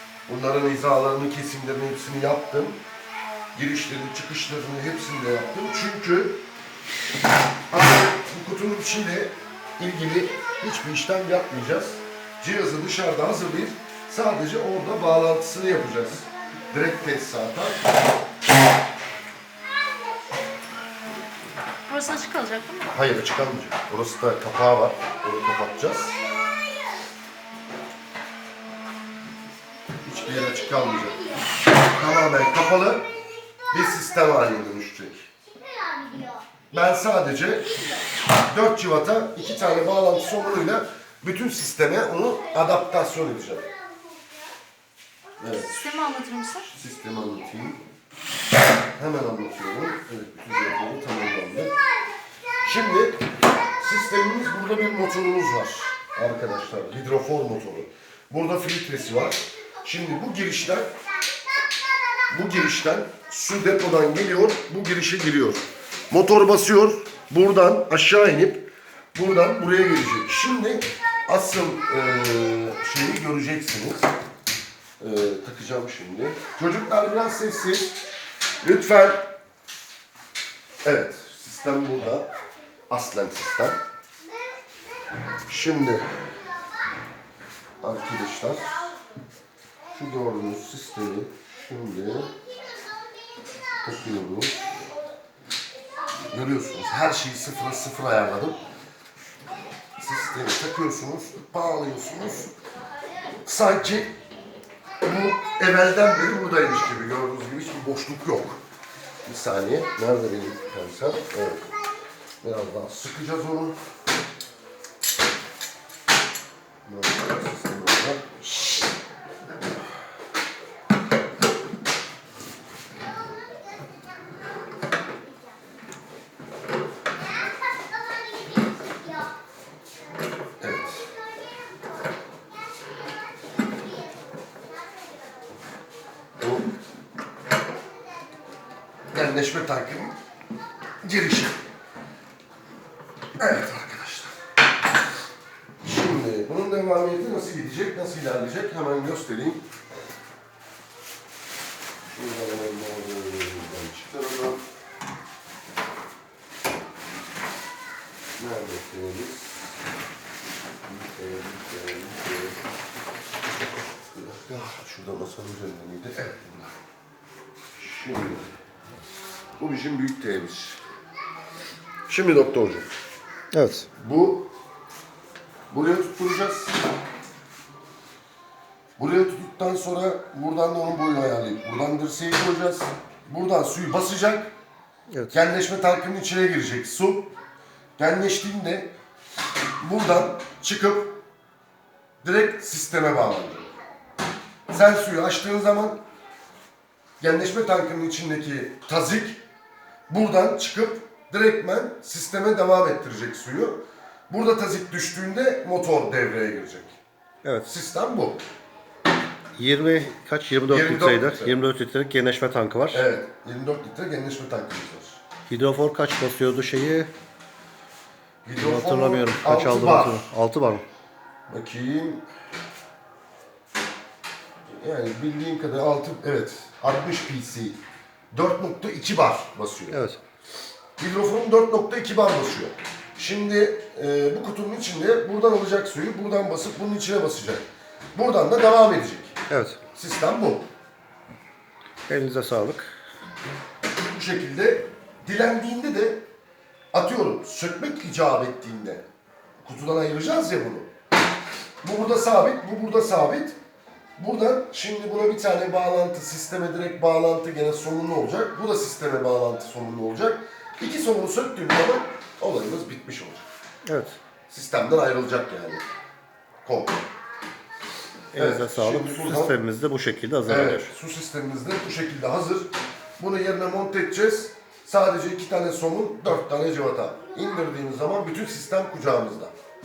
Bunların hizalarını, kesimlerini hepsini yaptım. Girişlerini, çıkışlarını hepsini de yaptım. Çünkü bu kutunun içiyle ilgili hiçbir işlem yapmayacağız. Cihazı dışarıda hazırlayıp sadece orada bağlantısını yapacağız. Direkt tesisata. Burası açık kalacak değil mi? Hayır açık kalmayacak. Orası da kapağı var. Onu kapatacağız. Hiçbir yer açık kalmayacak. Tamamen kapalı bir sistem haline dönüşecek. Ben sadece 4 civata iki tane bağlantı sonuyla bütün sisteme onu adaptasyon edeceğim. Evet. Sistemi anlatır mısın? Sistemi anlatayım. Hemen anlatıyorum. Evet, bütün cevapları tamamlandı. Şimdi sistemimiz burada bir motorumuz var arkadaşlar. Hidrofor motoru. Burada filtresi var. Şimdi bu girişten bu girişten su depodan geliyor, bu girişe giriyor. Motor basıyor, buradan aşağı inip buradan buraya gelecek. Şimdi asıl eee, şeyi göreceksiniz. Ee, takacağım şimdi. Çocuklar biraz sessiz. Lütfen. Evet, sistem burada. Aslen sistem. Şimdi arkadaşlar şu gördüğünüz sistemi şimdi takıyoruz. Görüyorsunuz her şeyi sıfıra sıfır ayarladım. Sistemi takıyorsunuz, bağlıyorsunuz. Sanki bu evvelden beri buradaymış gibi gördüğünüz gibi hiçbir boşluk yok. Bir saniye. Nerede benim pensel? Evet. Biraz daha sıkacağız onu. Böyle sistem olacak. Evet. Bu yerleşme tankının girişi. Evet arkadaşlar. Şimdi bunun devamiyeti nasıl gidecek, nasıl ilerleyecek hemen göstereyim. Şuradan hemen buradan çıkaralım. Nerede dakika, şurada masanın üzerinde miydi? Evet. Şimdi, bu bizim büyük T'miz. Şimdi doktorcuğum, Evet. bu buraya tutturacağız. Buraya tuttuktan sonra buradan da onun boyunu ayarlayıp buradan dirseği koyacağız. Buradan suyu basacak. Evet. Genleşme tankının içine girecek su. Genleştiğinde buradan çıkıp direkt sisteme bağlanacak. Sen suyu açtığın zaman genleşme tankının içindeki tazik buradan çıkıp direktmen sisteme devam ettirecek suyu. Burada tazik düştüğünde motor devreye girecek. Evet. Sistem bu. 20 kaç? 24, 24 litreydi. litre. 24 litrelik genleşme tankı var. Evet, 24 litre genleşme tankımız var. Hidrofor kaç basıyordu şeyi? Hidrofonu Hatırlamıyorum. Kaç altı aldım bar. hatırlamıyorum. 6 bar mı? Bakayım. Yani bildiğim kadar 6, evet 60 PC. 4.2 bar basıyor. Evet. Hidrofonun 4.2 bar basıyor. Şimdi e, bu kutunun içinde buradan alacak suyu buradan basıp bunun içine basacak. Buradan da devam edecek. Evet. Sistem bu. Elinize sağlık. Bu şekilde dilendiğinde de atıyorum sökmek icap ettiğinde kutudan ayıracağız ya bunu. Bu burada sabit, bu burada sabit. Buradan şimdi buna bir tane bağlantı, sisteme direkt bağlantı gene sonunlu olacak. Bu da sisteme bağlantı sonunlu olacak. İki sonunu söktüğüm zaman olayımız bitmiş olacak. Evet. Sistemden ayrılacak yani. Komple. Elinize Evet, sağlık. şimdi buradan- Sistemimiz de bu şekilde hazırlanıyor. Evet, su sistemimiz de bu şekilde hazır. Bunu yerine monte edeceğiz. Sadece iki tane somun, dört tane civata. İndirdiğimiz zaman bütün sistem kucağımızda.